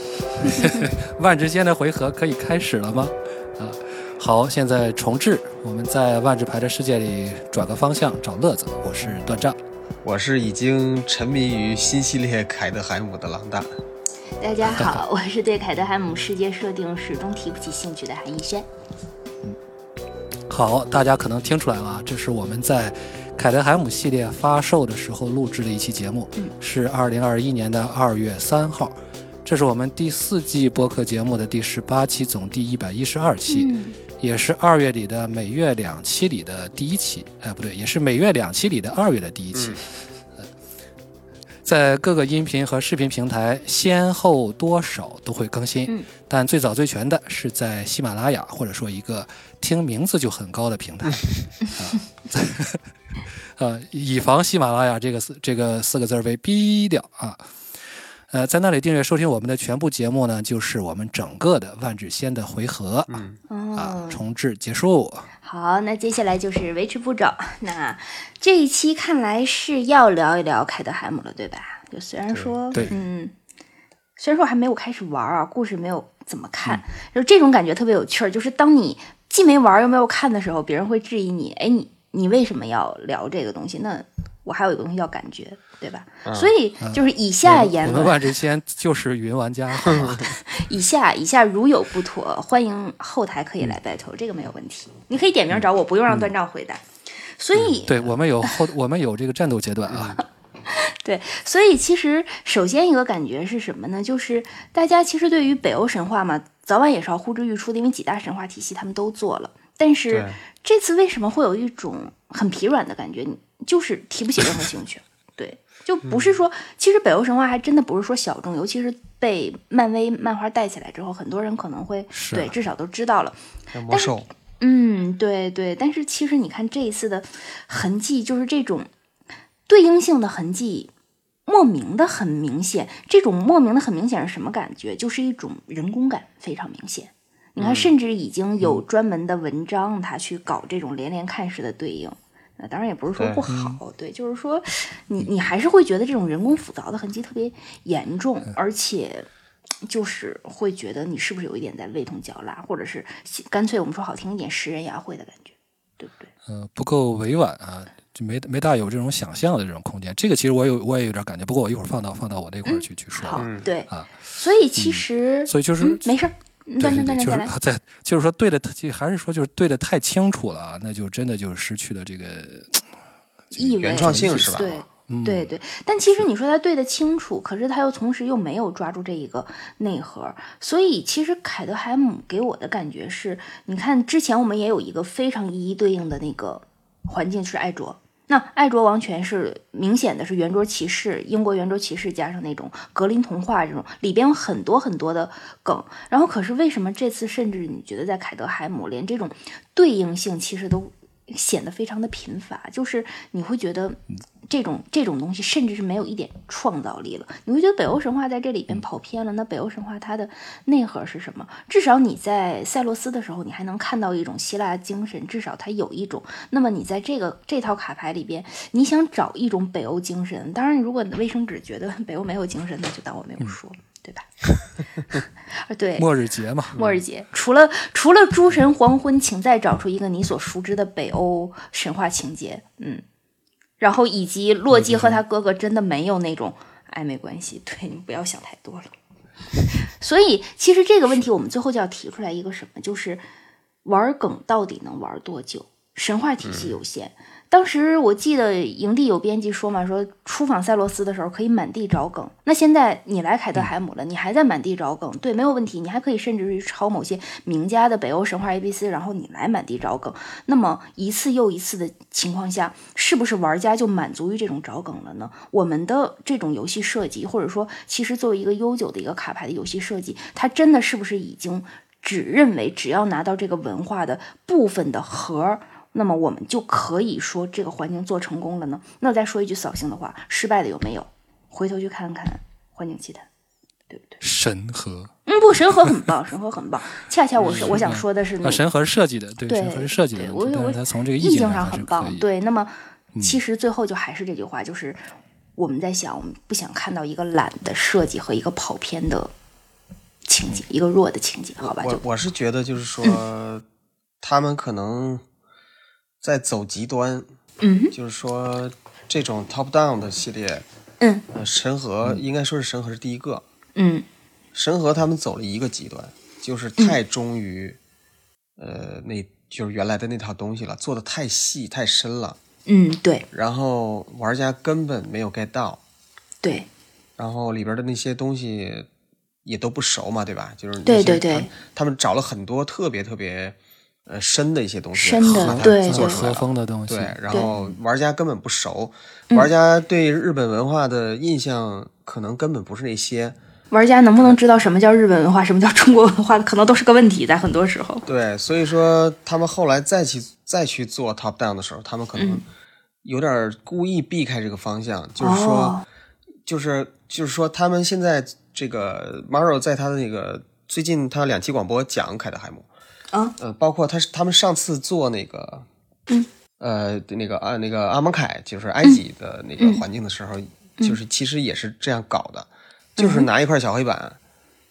万智仙的回合可以开始了吗？啊，好，现在重置，我们在万智牌的世界里转个方向找乐子。我是段丈，我是已经沉迷于新系列凯德海姆的狼大。大 家好，我是对凯德海姆世界设定始终提不起兴趣的韩逸轩。好，大家可能听出来了啊，这是我们在凯德海姆系列发售的时候录制的一期节目，是二零二一年的二月三号，这是我们第四季播客节目的第十八期，总第一百一十二期，也是二月里的每月两期里的第一期，哎，不对，也是每月两期里的二月的第一期。呃在各个音频和视频平台先后多少都会更新，嗯但最早最全的是在喜马拉雅，或者说一个听名字就很高的平台。 呃，以防喜马拉雅这个四这个四个字儿被逼掉啊。呃，在那里订阅收听我们的全部节目呢，就是我们整个的万智仙的回合、啊哦，重置结束。好，那接下来就是维持步骤。那这一期看来是要聊一聊凯德海姆了，对吧？就虽然说，对对嗯，虽然说我还没有开始玩啊，故事没有怎么嗯看，就这种感觉特别有趣儿。就是当你既没玩又没有看的时候，别人会质疑你，哎，你你为什么要聊这个东西？那我还有一个东西叫感觉，对吧？所以就是以下言啊嗯我论们，万智仙就是云玩家，好吗以下以下如有不妥，欢迎后台可以嗯来 battle，、这个没有问题。你可以点名找我，不用让段丈回答。所以，嗯对我们有后，我们有这个战斗阶段啊。对，所以其实首先一个感觉是什么呢？就是大家其实对于北欧神话嘛，早晚也是要呼之欲出的，因为几大神话体系他们都做了。但是对这次为什么会有一种很疲软的感觉？你就是提不起任何兴 趣。对，就不嗯是说，其实北欧神话还真的不是说小众，尤其是被漫威漫画带起来之后，很多人可能会是啊对至少都知道了。像魔兽，嗯，对对，但是其实你看这一次的痕迹，就是这种对应性的痕迹，莫名的很明显。这种莫名的很明显是什么感觉？就是一种人工感非常明显。你看，甚至已经有专门的文章，他去搞这种连连看式的对应。那当然也不是说对不好，对，就是说你你还是会觉得这种人工复杂的痕迹特别严重，而且就是会觉得你是不是有一点在味同嚼蜡，或者是干脆我们说好听一点，食人牙慧的感觉，对不对？呃，不够委婉啊，就没没大有这种想象的这种空间。这个其实我有我也有点感觉，不过我一会儿放到放到我那块儿去去说。好，嗯对，啊所以其实、所以就是嗯、没事儿，对断对对，章断章就再来。是啊在就是说对的，就还是说就是对的太清楚了啊，那就真的就失去了这个意味原创性是吧对。嗯对对，但其实你说他对得清楚，可是他又同时又没有抓住这一个内核，所以其实凯德海姆给我的感觉是，你看之前我们也有一个非常一一对应的那个环境是艾卓，那艾卓王权是明显的是圆桌骑士，英国圆桌骑士加上那种格林童话这种里边有很多很多的梗，然后可是为什么这次甚至你觉得在凯德海姆连这种对应性其实都显得非常的贫乏，就是你会觉得这种这种东西甚至是没有一点创造力了。你会觉得北欧神话在这里边跑偏了。那北欧神话它的内核是什么？至少你在塞洛斯的时候，你还能看到一种希腊精神，至少它有一种。那么你在这个这套卡牌里边，你想找一种北欧精神，当然，如果你的卫生纸觉得北欧没有精神，那就当我没有说，对吧？啊，对，末日节嘛。末日节，除了除了诸神黄昏，请再找出一个你所熟知的北欧神话情节，嗯，然后以及洛基和他哥哥真的没有那种暧昧关系，对你不要想太多了。 所以其实这个问题我们最后就要提出来一个什么，就是玩梗到底能玩多久？神话体系有限。当时我记得营地有编辑说嘛，说出访塞罗斯的时候可以满地找梗。那现在你来凯特海姆了，你还在满地找梗，对，没有问题。你还可以甚至是抄某些名家的北欧神话 A B C，然后你来满地找梗。那么一次又一次的情况下，是不是玩家就满足于这种找梗了呢？我们的这种游戏设计，或者说其实作为一个悠久的一个卡牌的游戏设计，它真的是不是已经只认为只要拿到这个文化的部分的核儿，那么我们就可以说这个环境做成功了呢？那再说一句扫兴的话，失败的有没有？回头去看看《环境奇谭》。神和嗯，不，神河很棒，神河很棒。恰恰我是我想说的是，那啊，神和是设计的，对，对神和是设计的对问题，我但我是它从这个意境境上上还是很可棒。以。对，那么其实最后就还是这句话，就是我们在想，我们不想看到一个懒的设计和一个跑偏的情节，一个弱的情节，好吧？我就我是觉得就是说，他们可能在走极端，嗯哼就是说这种 top down 的系列，嗯呃，神河应该说是神河是第一个，嗯神河他们走了一个极端，就是太忠于，呃，那就是原来的那套东西了，做的太细太深了，嗯，对然后玩家根本没有 get 到，对，然后里边的那些东西也都不熟嘛，对吧？就是那对些对对他们，他们找了很多特别特别呃深的一些东西，深的把它对做做出来和了。风的东西对，，然后玩家根本不熟，嗯玩家对日本文化的印象可能根本不是那些，玩家能不能知道什么叫日本文化，什么叫中国文化，可能都是个问题，在很多时候。对，所以说他们后来再去再去做 top down 的时候，他们可嗯能有点儿故意避开这个方向，就是说，哦就是就是说，他们现在这个 Maro 在他的那个最近他两期广播讲凯德海姆，啊，呃，包括他是他们上次做那个，嗯，呃，那个啊那个阿蒙凯就是埃及嗯的那个环境的时候，就是其实也是这样搞嗯的，就是拿一块小黑板。